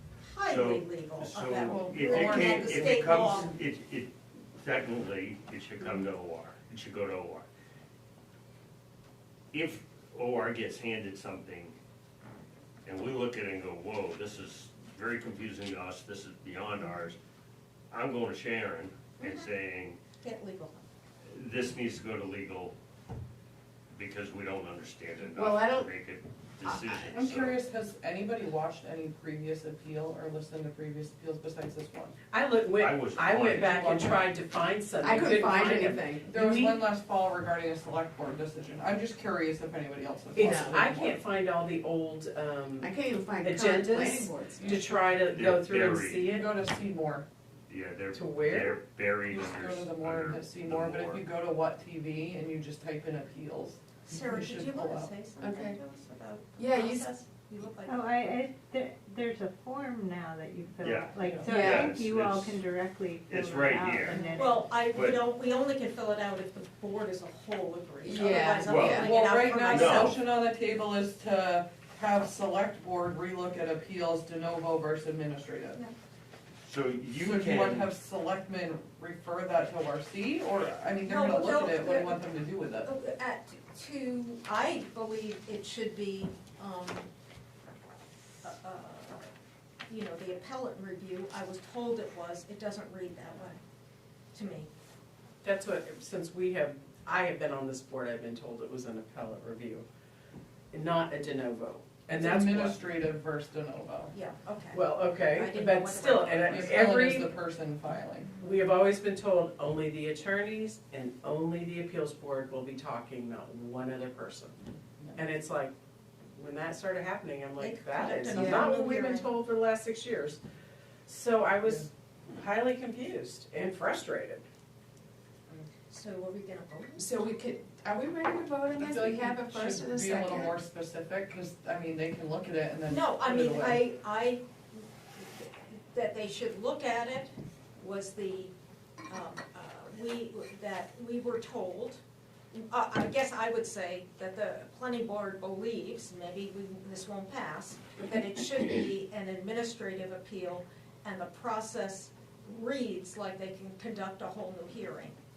highly So- legal of that. so if Or it at came, the if state it law. comes, it, it, technically, it should come to OR, it should go to OR. If OR gets handed something, and we look at it and go, whoa, this is very confusing to us, this is beyond ours, I'm going to Sharon and Mm-hmm. saying, Get legal. this needs to go to legal, because we don't understand it Well, I enough don't- to make a decision, I'm so- curious, has anybody watched any previous appeal or listened to previous appeals besides this one? I looked, I went, was I blind. went back and tried to find something. I couldn't find anything. There was We- one last fall regarding a select board decision. I'm just curious if anybody else has. It's, watched I it. can't find all the old, um, I can't even find current Agendas? planning boards. to try to go They're through and buried. see You it. go to Seymour, Yeah, they're, To where? they're you buried just under, go to the under more, the hit Seymour, but if more. you go to What TV and you just type in appeals, Sarah, You did should you pull want to out. say something Okay. to us about the Yeah, you s- process? You look like. oh, I, I, there, there's a form now that you fill Yeah. out, like, so Yeah, I think it's- you all it's- can directly fill it's it right out here. and then. Well, I, we But- don't, we only can fill it out if the board as a whole agrees, Yeah. otherwise I'm Well- filling it Well, out right for now, the myself. motion on the table is to have select board relook at appeals de novo versus administrative. So So you do you want to can, have selectmen refer that to ORC, or, I mean, they're No, gonna look no, at it, what do they're- you want them to do with it? uh, At, to, I believe it should be, um, uh, you know, the appellate review, I was told it was, it doesn't read that way to me. That's what, since we have, I have been on this board, I've been told it was an appellate review, not a de novo. And It's that's what, Administrative versus de novo. Yeah, okay. well, I okay, didn't know but what it still, was. and Ms. every. Ellen is the person filing. We have always been told only the attorneys and only the appeals board will be talking, not one other person. And it's like, when that started happening, I'm like, that is Yeah. not what we've been told for the last six years. So I was highly confused and frustrated. So are we gonna vote? So we could, are we ready to vote on I this? feel We like have a you first should and a Be a little second. more specific, because, I mean, they can look at it and then. No, I put it mean, away. I, I, that they should look at it was the, um, uh, we, that we were told. Uh, I guess I would say that the planning board believes, maybe we, this won't pass, that it should be an administrative appeal and the process reads like they can conduct a whole new hearing.